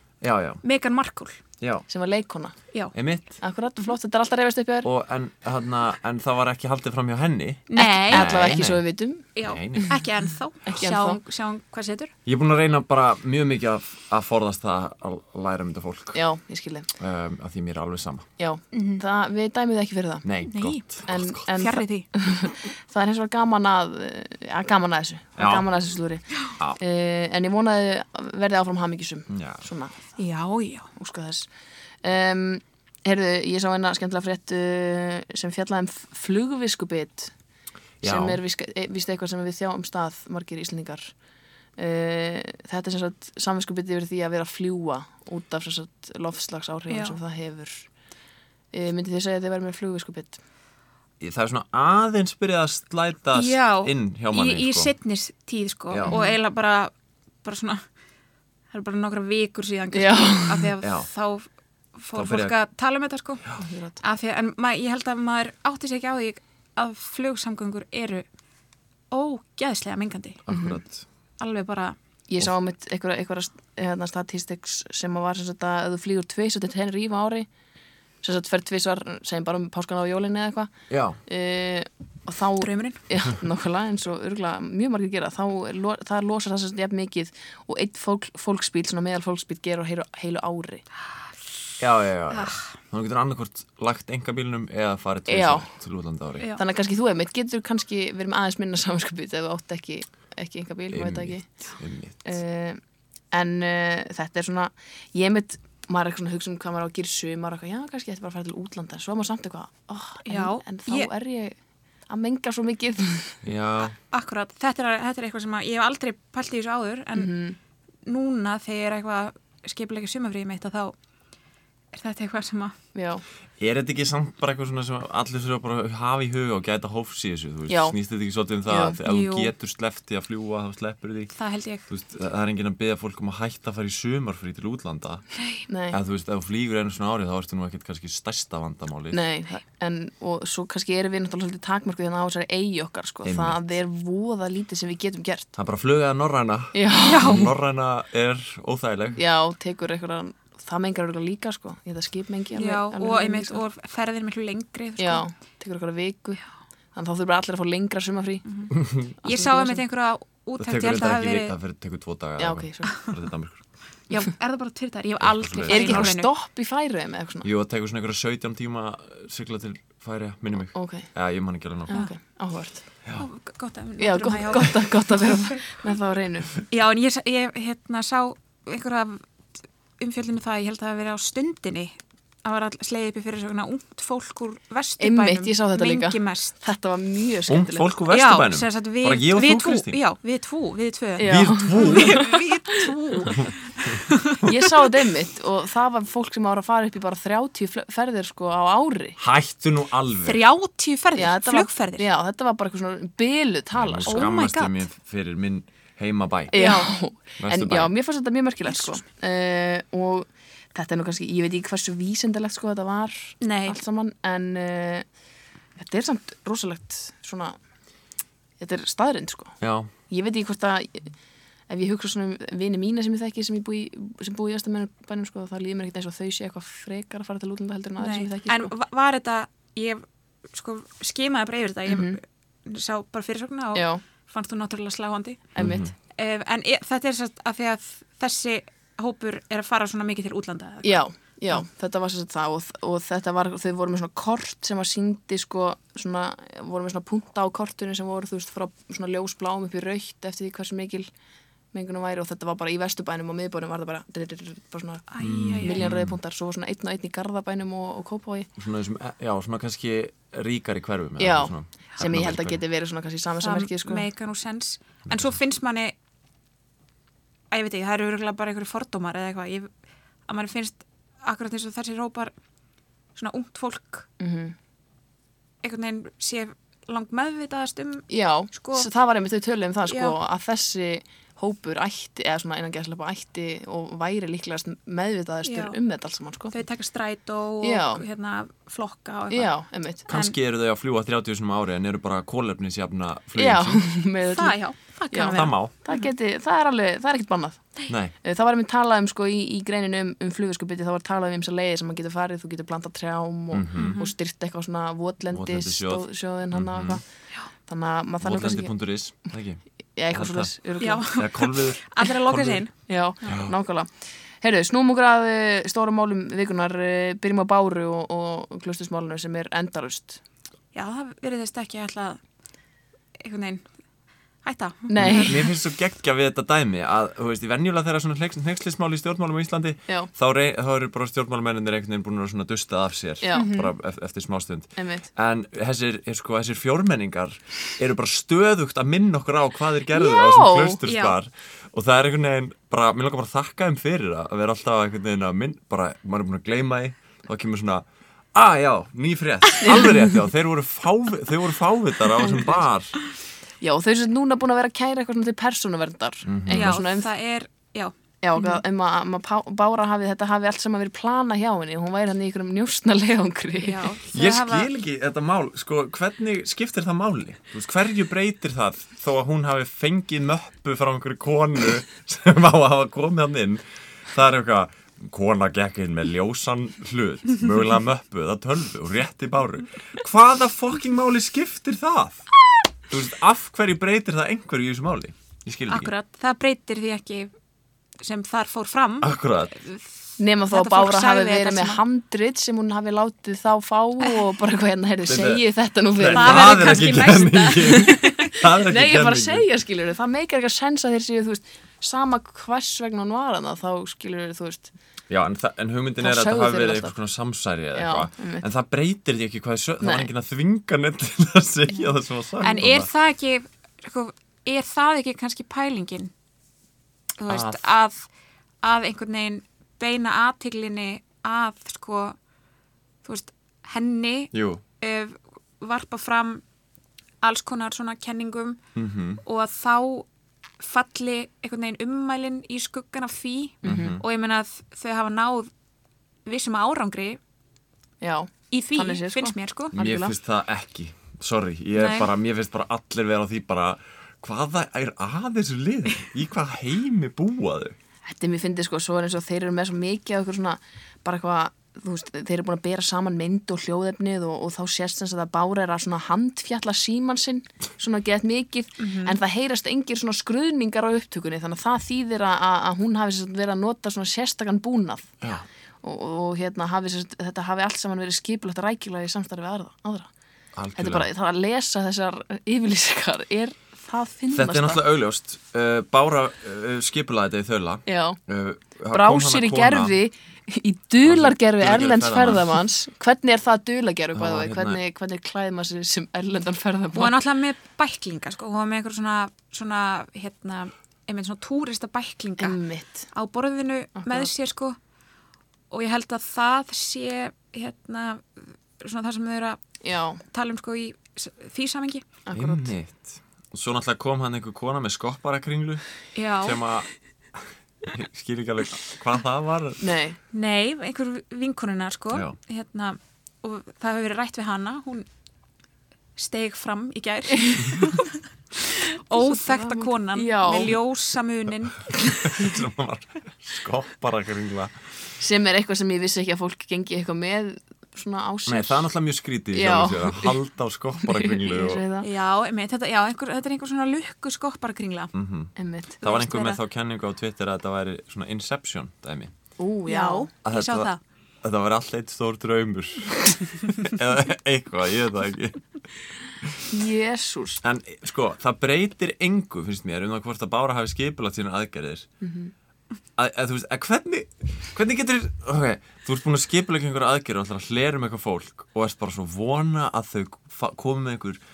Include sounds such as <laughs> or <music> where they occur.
Já, já, Megan Markle, já, sem var leikona. já emitt Akkurat, flott, þetta er alltaf reyfist upp hjá þér. Og en, hana, en það var ekki haldið fram hjá henni Nei, Allavega ekki nei. svo við vitum. já, Nei, nei. ekki ennþá, Ekki sjáum, sjáum hvað setur Ég er búin að reyna bara mjög mikið að, að forðast það að læra um þetta fólk Já, ég skilði. um, að því mér er alveg sama Já, það, við dæmum það ekki fyrir það. Nei, Nei. Mhm. gott En, en fjarrri Sko, því það er eins og gaman að, eh, að gaman að þessu, að Já. gaman að þessu slúri. Já. Uh, en ég vonaði verði áfram hamingisum, Já. svona. já, já, óska þess um, Herðu, ég sá eina skemmtilega frétt uh, sem fjallaði um f- flugviskubit Já. sem er víst eitthvað sem við þjáum um stað margir íslendingar uh, Þetta er sem sagt samviskubit yfir því að vera að fljúa út af sem sagt loftslags Já. áhrifum sem það hefur uh, Myndi þið segja að þið verið með flugviskubit? Það er svona aðeins byrjað að slætast já inn hjá manni í, í sko. setnis tíð sko Já. og eiginlega bara, bara svona það er bara nokkra vikur síðan Já. kannski, af því að Já. þá fór Þá byrja- fólk að tala um þetta sko af því að, en mað, ég held að maður átti sér ekki á því að flugsamgöngur eru ógeðslega mengandi Akkurat alveg bara Ég sá um eitthvað, eitthvað hérna, statistics sem að var sem sagt að ef þú flýgur tvis og þetta henni rífa ári sem sagt fer tvisvar, segjum bara um páskana á jólinni eða eitthvað Já, uh, og þá draumurinn Já, nokkulega eins og örgulega mjög margir gera þá er lo- það losar það sem þetta jafn mikið og eitt fólk, fólksbíl, svona meðal fólksbíl gera á heilu, heilu ári já, já, já, já. Þannig getur annarkvort lagt enga bílnum eða farið Ah. Já. tvisar til útlanda ári Já. þannig að kannski þú emitt getur kannski verið með aðeins minna samanskapið ef þú átt ekki, ekki enga bíl, maður veit það ekki Einmitt. uh, en uh, þetta er svona ég emitt, maður er eitthvað svona að hugsa um hvað maður á að gera í sumar og eitthvað, já kannski þetta bara að fara til útlanda en svo er maður samt eitthvað, oh, en, Já, en þá ég- er ég að menga svo mikið <laughs> Já, Akkurat, þetta er, þetta er eitthvað sem að ég hef aldrei pælt í þessu Mhm. áður en núna þegar ég er eitthvað skipilega sumafríði mitt að þá er þetta eitthvað sem að já, Er þetta ekki samt bara eitthvað svona sem allir þurfa bara að hafa í huga og gæta hófs í þessu, þú veist, Já. snýst þetta ekki svolítið um það Jú. að ef Jú. þú getur sleppt í að fljúa þá sleppur því, það held ég þú veist, það er enginn að beða fólk um að hætta að fara í sumarfrí til útlanda, nei, en þú veist, ef þú flýgur einu svona árið þá ertu nú ekkert kannski stærsta vandamáli. nei það- en, og svo kannski erum við náttúrulega svolítið takmarkuð þannig á þessari eigi okkar, sko, Einmitt. það er voða lítið sem við getum gert Það er bara flugaða norræna, já, norræna er óþægileg, já tekur eitthvað það mengar örugglega líka, sko, ég þetta skip mengi alveg- já, alveg og, helmingi, einmitt, sko. og ferðin er miklu lengri þú Já, tekur eitthvað viku Þannig þá þurfum allir að fá lengra sumafrí sko. ég sá einmitt einhverja það úttækt ég tekur held þetta að hafi ekki vita, verið það fyrir- tekur tvo daga. Já, eða ok, eitthvað. svo Bara til Danmerkur. já, er það bara tveir dagar, ég hef aldrei svoleiðis. Er farið ekki í eitthvað Norrænu. stopp í færiðum eða eitthvað svona? Jú, það tekur svona einhverja 17 tíma að sigla til færi, minni mig. Ok, Já, ég man ekki alveg nóg. já, ok, áhugavert Ó, gott að Já, náttúrum gott, hægja á gott, að, gott að vera með það á reynu Já, en ég, sa- ég hérna, sá einhverja umfjöldinu það, ég held að það hafi verið á stundinni að var all- slegið uppi fyrir svona ungt fólk úr vesturbænum. Einmitt, ég sá þetta líka. Mengi mest. Þetta var mjög Ung skemmtilegt fólk úr Vesturbænum? Já, sem sagt, við, bara ég og við þú, tvú, Kristín? Já, við tvú, við tvö. Já. Við tvú? <laughs> <laughs> við tvú. Ég sá þetta einmitt og það var fólk sem ára að fara upp í bara 30 fl- ferðir sko á ári Hættu nú alveg. 30 ferðir, já, þetta var- flugferðir. Já, þetta var bara eitthvað svona bylu tala Nú sko. Oh my skammast God. ég mér fyrir minn heimabæ. Já, en Vesturbæ. já, mér fannst þetta mjög merkilegt sko. uh, og þetta er nú kannski, ég veit ekki hversu vísendilegt sko þetta var Nei. allt saman, en uh, þetta er samt rosalegt svona, þetta er staðrind sko. Já, Ég veit ekki hvort að ef ég hugsa svona um vini mína sem ég þekki sem, ég búi, sem búi í Östamennubænum sko, það líður mér ekkert eins og þau sé eitthvað frekar að fara til útlanda heldur en aðeins sem ég Nei, þekki en sko. va- var þetta, ég sko skimaði bara yfir þetta, ég sá bara fyrirsögna og Mhm. Já, fannst þú náttúrulega sláandi. emmitt Um, en e, þetta er satt að því að þessi hópur er að fara svona mikið til útlanda. Já, já, þetta var sérst það og, og þetta var, þau voru með svona kort sem að síndi sko, svona, voru með svona punta á kortunni sem voru, þú veist, frá svona ljósblám upp í raukt eftir því hversu mikil mengunum væri og þetta var bara í vesturbænum og miðbænum var það bara, bara svona Æ, æ, æ. miljón rauði punktar, svo var svona einn og einn í garðabænum og, og kópói, svona, þessum, já, svona kannski ríkari hverfum. eða já, svona sem ég held að efnaverkari. geti verið svona kannski Það samerkið sko, meika nú sens. En svo finnst manni, að ég veit ekki, það eru örgulega bara einhverju fordómar eða eitthvað. Ég- Að manni finnst akkurat eins og þessi hópar, svona ungt fólk, Mhm. einhvern veginn sé langt meðvitaðast um. já, Sko- s- það var einmitt þau töluð um það sko, Já. að þessi hópur ætti, eða svona innan gæslepa ætti og væri líklegast meðvitaðastur Já. um þetta allt saman sko. Þau taka strætó og Já. hérna, flokka og eitthvað. Já, einmitt. Kannski eru þau að fljúa 30 sinum ári en eru bara kólefnisjafna Já, <laughs> flugum. með Það, öllu. já, það Já. kann að Það vera. má. Það, geti, það er alveg, það er ekkert bannað. Nei. Eh, Það var einmitt talað um sko í, í greininu um, um flugurskupiti, það var talað um eins að leiði sem maður getur farið, þú getur blanda trjám og, og styrt eitthvað svona votlendis Votlendissjóð. sjóðin hann mm -hmm. þannig að maður þarf nú kannski ekki- Votlandi.is, það ekki. Já, eitthvað Allt svona það. Já, öruglega. Eða <laughs> kolviður. <laughs> allir að loka sér inn. Já, nákvæmlega. Herru, snúum okkur að eh, stórum málum vikunar, eh, byrjum á Báru og, og klustusmálunum sem er endalust. Já, það veriðist ekki ætla að einhvern veginn hætta. Nei, Mér finnst svo geggja við þetta dæmi að, þú veist, í venjulega þegar svona hneikslismál í stjórnmálum á Íslandi, Já. þá, rey, þá eru bara stjórnmálmennir einhvern veginn búin að svona dusta af sér, Já. Mhm. bara ef- eftir smástund. einmitt. En þessir, er, sko, þessir fjórmenningar eru bara stöðugt að minna okkur á hvað þeir gerðu Já. á þessum klausturspar og það er einhvern veginn, bara, mér langar bara að þakka þeim fyrir það að vera alltaf einhvern veginn að minn, bara, maður er búin að gleyma því, þá kemur svona, að já, ný <laughs> frétt, alveg rétt, já, þeir voru, fáv, þeir voru fávitar á þessum bar. Já, þau sem núna búin að vera að kæra eitthvað svona til persónuverndar, Já, eitthvað svona um það er, já, Já, Mhm. mm -hmm. um að, um að Pá- Bára hafi þetta hafi allt sem að verið plana hjá henni hún væri hann í einhverjum njústna leangri <laughs> já. þau Ég hafa- skil ekki þetta mál, sko, hvernig skiptir það máli? Þú veist, hverju breytir það þó að hún hafi fengið möppu frá einhverju konu <laughs> sem á að hafa komið hann inn? Það er eitthvað, kona gekk inn með ljósan hlut, mögulega möppu eða tölvu og rétti báru. Hvaða fokkin máli skiptir það? Þú veist, af hverju breytir það einhverju í þessu máli? Ég skil ekki. Akkurat, það breytir því ekki sem þar Ah, fór fram. Akkurat. nema þó að Þetta fólk Bára hafi sagði verið þetta með sem að- handrit sem hún hafi látið þá fá og bara hvað hérna heyrðu, Þetta- segju þetta nú Nei, fyrir það verður kannski næsta. kenningin. <laughs> Það er ekki Nei, ég er bara að kenningin. segja, skilur það meikar eitthvað sens að þeir séu, þú veist sama hvers vegna hún var hana þá skilur þú veist, Já, en, þa- en hugmyndin Það er að það sögðu hafi þeir verið alltaf. eitthvað svona samsæri eða Já, eitthvað, einmitt. en það breytir því ekki hvað er sögð, það var Nei. enginn að þvinga neitt til að segja það sem var sagt. En er það ekki, sko, er það ekki kannski pælingin? Þú veist, að, að einhvern veginn beina aðtiglinni að sko, þú veist, henni Jú, ef, varpa fram alls konar svona kenningum mhm, og að þá falli einhvern veginn ummælin í skuggan af því Mhm. og ég meina að þau hafa náð vissum árangri já, í því, Þannig sé, sko. finnst mér sko. mér Algjörlega. finnst það ekki Sorry, ég er Nei. bara, mér finnst bara allir vera á því bara Hvaða er að þessu lið? Í hvað heimi búaðu? Þetta er mér fyndið sko, svo er eins og þeir eru með svo mikið af okkur svona, bara eitthvað, þú veist, þeir eru búin að bera saman mynd og hljóðefnið og, og þá sést þess að það bára er að svona handfjalla síman sinn, svona gett mikið, en það heyrast engir svona skruðningar á upptökunni, þannig að það þýðir að, að að hún hafi sem sagt verið að nota svona sérstakann búnað Já. og, og, og hérna hafi sem sagt, þetta hafi allt saman verið skipulagt rækilega í samstarfi við aðra. aðra. Þetta er Algjörlega. bara, það að lesa þessar yfirlýsingar er það finnast Þetta er náttúrulega augljóst uh, Bára uh, skipulaði þetta í þöla Já. uh, það brá kom sér hana í kona- gerfi í dulargerfi Dulargervi erlends ferðamanns. ferðamanns hvernig er það dulargerfi Já, bæði hérna- hvernig, hvernig klæði maður sér sem erlendan og ferðamann náttúrulega með bæklinga sko, og hún var með einhver svona, svona hérna, einmitt svona túrista bæklinga emmitt á borðinu með sér sko og ég held að það sé hérna svona það sem þau eru að já, tala um sko í s- því samengi akkurat Einmitt Og svo náttúrulega kom hann einhver kona með skopparakringlu Já, sem að ég skil ekki alveg hvað það var nei, nei, einhver vinkonuna sko Já. hérna, og það hefur verið rætt við hana hún steig fram í gær óþekta konan Já. með ljósamunin sem var skopparakringla sem er eitthvað sem ég vissi ekki að fólk gengi eitthvað með svona á sér Nei, það er náttúrulega mjög skrítið í Já. sjálfu sér, að halda á skopparakringlu Ég og... segi það, já, einmitt, þetta, já einhver, þetta er einhver svona lukku skopparkringla Mhm. emmitt Það var einhver með þá kenningu á Twitter að þetta væri svona Inception dæmi ú, já, Að ég sá þetta- það að Þetta var alltaf eitt stór draumur eða eitthvað, ég veit það ekki jésús En sko, það breytir engu, finnst mér, um það hvort að Bára hafi skipulat sína aðgerðir. að, að þú veist, að hvernig, hvernig getur, ok, þú ert búin að skipulega einhverja aðgerðir og ætlar að hlera um eitthvað fólk og ert bara svo vona að þau fa- komi með einhver